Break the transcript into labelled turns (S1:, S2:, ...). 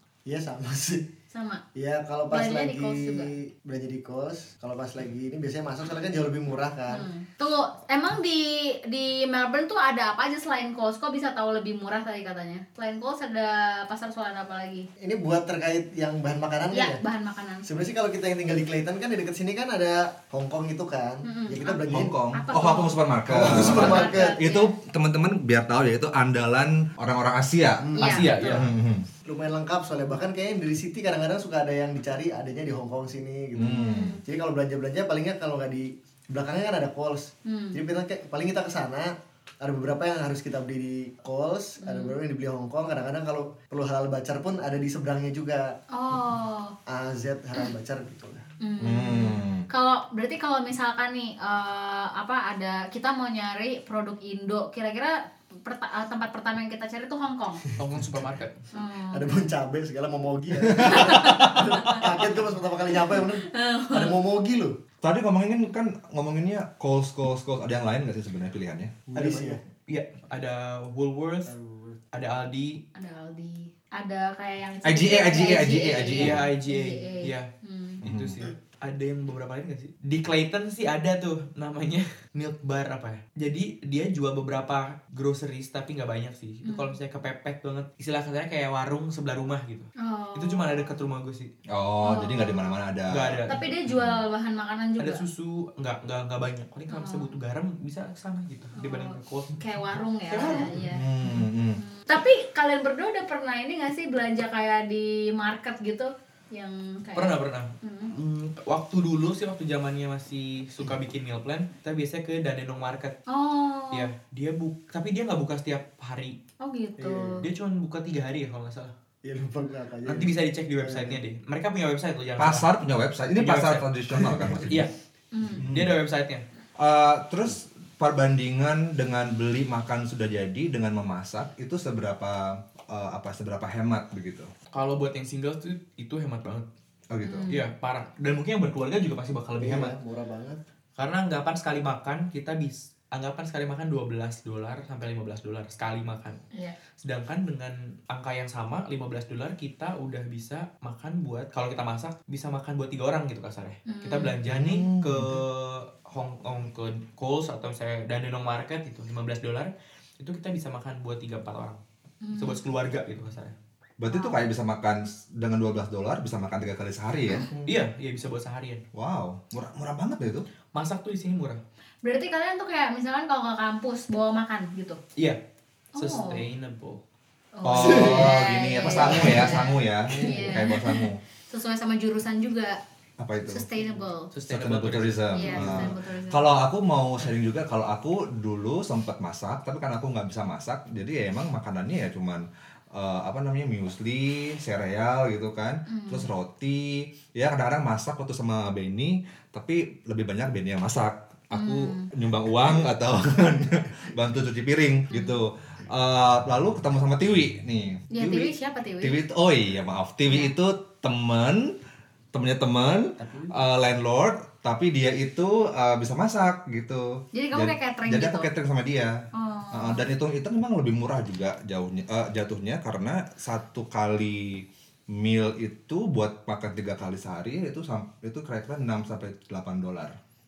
S1: Iya sama sih.
S2: Sama.
S1: Iya kalau pas
S2: Belanjanya di
S1: lagi
S2: Kohl's juga.
S1: belanja di kos, kalau pas lagi ini biasanya masuk soalnya kan jauh lebih murah kan.
S2: Hmm. Tunggu, emang di di Melbourne tuh ada apa aja selain Coles? Kok bisa tahu lebih murah tadi katanya? Selain Coles ada pasar suara apa lagi?
S1: Ini buat terkait yang bahan makanan kan
S2: Hmm. Ya,
S1: ya.
S2: bahan makanan.
S1: Sebenarnya sih kalau kita yang tinggal di Clayton kan di dekat sini kan ada Hongkong itu kan.
S2: Mm-mm.
S1: Ya kita belanja
S3: Hong Kong.
S2: Apa
S3: Oh,
S2: tuh?
S3: Hongkong supermarket.
S1: Hongkong supermarket.
S3: Itu teman-teman biar tahu ya itu andalan orang-orang Asia.
S4: Asia,
S2: betul.
S4: ya.
S3: Hmm, hmm.
S1: lumayan lengkap soalnya bahkan kayaknya dari city kadang-kadang suka ada yang dicari adanya di Hongkong sini gitu.
S4: Hmm.
S1: Jadi kalau belanja-belanja palingnya kalau nggak di belakangnya kan ada Kohl's.
S2: Hmm.
S1: Jadi kita kayak- paling kita ke sana ada beberapa yang harus kita beli di Kohl's, ada
S2: Hmm.
S1: beberapa yang dibeli Hong Kong. Kadang-kadang kalau perlu halal bacar pun ada di seberangnya juga
S2: Oh.
S1: AZ halal bacar gitu.
S2: Hmm.
S3: Hmm.
S2: Kalau berarti kalau misalkan nih eh, apa ada kita mau nyari produk Indo, kira-kira perta- eh, tempat pertama yang kita cari tuh Hong Kong.
S4: Hongkong supermarket
S2: Hmm.
S1: Ada bon cabe segala momogi ya. Kaget gue pas pertama kali nyampe bener.
S2: Hmm.
S1: Ada momogi loh.
S3: Tadi ngomongin kan ngomonginnya calls calls calls ada yang lain nggak sih sebenarnya pilihannya?
S1: Ada sih ya.
S4: iya ada Woolworth ada Aldi
S2: Ada Aldi, ada kayak yang
S3: IGA, IGA, IGA.
S4: iya IGA
S2: IGA.
S4: iya
S2: Hmm.
S4: itu sih ada yang beberapa lain gak sih? Di Clayton sih ada tuh namanya milk bar apa ya. Jadi dia jual beberapa groceries tapi nggak banyak sih.
S2: Mhm.
S4: Itu kalau misalnya kepepet banget, istilah katanya kayak warung sebelah rumah gitu.
S2: Oh.
S4: Itu cuma ada dekat rumah gue sih.
S3: Oh, jadi nggak di mana-mana ada.
S4: Nggak ada.
S2: Tapi dia jual bahan makanan juga. Oh.
S4: Ada susu, nggak nggak nggak banyak. Paling kalau misalnya butuh garam bisa ke sana gitu. Dibanding ke Cold.
S2: Kayak warung ya.
S4: Kayak warung.
S2: Iya.
S3: Hmm, hmm.
S2: Tapi kalian berdua udah pernah ini gak sih belanja kayak di market gitu yang kayak
S4: Pernah pernah.
S2: Hmm.
S4: Hmm, waktu dulu sih waktu zamannya masih suka bikin meal plan, kita biasanya ke Dandenong Market.
S2: Oh.
S4: Iya, dia bu tapi dia nggak buka setiap hari.
S2: Oh gitu.
S4: Dia cuma buka tiga hari ya kalau nggak salah.
S1: ya lupa gue apa aja.
S4: Nanti bisa dicek di websitenya deh. Mereka punya website loh, jangan salah.
S3: Pasar punya website. Ini
S4: Punya
S3: pasar
S4: website.
S3: tradisional kan maksudnya.
S4: Iya,
S2: Hmm.
S4: dia ada websitenya.
S3: Eh, terus perbandingan dengan beli makan sudah jadi dengan memasak itu seberapa eh, apa seberapa hemat begitu?
S4: Kalau buat yang single tuh itu hemat banget.
S3: Oh gitu.
S4: Iya, parah. Dan mungkin yang berkeluarga juga pasti bakal lebih
S1: Iya,
S4: hemat.
S1: murah banget.
S4: Karena anggapan sekali makan kita bisa anggapan sekali makan 12 dolar sampai 15 dolar sekali makan.
S2: Iya.
S4: Sedangkan dengan angka yang sama 15 dolar kita udah bisa makan buat kalau kita masak bisa makan buat tiga orang gitu kasarnya. Kita belanja nih ke Hong Kong ke Coles atau misalnya Dandenong Market itu 15 dolar itu kita bisa makan buat 3 4 orang.
S2: Hmm.
S4: Sebuat keluarga gitu kasarnya.
S3: Berarti tuh kayak bisa makan s- dengan 12 dolar bisa makan tiga kali sehari ya?
S4: Iya, iya bisa buat seharian.
S3: Wow, murah murah banget ya itu.
S4: Masak tuh di sini murah.
S2: Berarti kalian tuh kayak misalkan kalau ke kampus bawa makan gitu.
S4: Iya.
S2: Oh.
S4: Sustainable.
S3: Oh,
S2: iya,
S3: gini
S2: iya,
S3: apa
S2: iya.
S3: sangu ya, sangu ya.
S2: Iya.
S3: Kayak bawa sangu.
S2: Sesuai sama jurusan juga.
S3: Apa itu?
S2: Sustainable.
S3: Sustainable
S4: tourism.
S3: tourism. Ah.
S2: Iya, sustainable tourism.
S3: Kalau aku mau sharing juga, kalau aku dulu sempat masak, tapi kan aku nggak bisa masak, jadi ya emang makanannya ya cuman eh, apa namanya muesli, sereal gitu kan,
S2: Hmm.
S3: terus roti, ya kadang-kadang masak waktu sama Benny, tapi lebih banyak Benny yang masak. Aku
S2: Hmm.
S3: nyumbang uang atau bantu cuci piring gitu. Eh, lalu ketemu sama Tiwi nih.
S2: Ya Tiwi siapa Tiwi?
S3: Tiwi itu- oh iya maaf Tiwi itu temen temennya temen eh, landlord tapi dia itu eh, bisa masak gitu
S2: Jadi kamu kayak catering
S3: jadi aku
S2: gitu?
S3: catering sama dia
S2: Oh.
S3: Eh, dan hitung itu memang lebih murah juga jauhnya eh, jatuhnya karena satu kali meal itu buat makan tiga kali sehari itu sam- itu kira-kira 6 sampai 8 dolar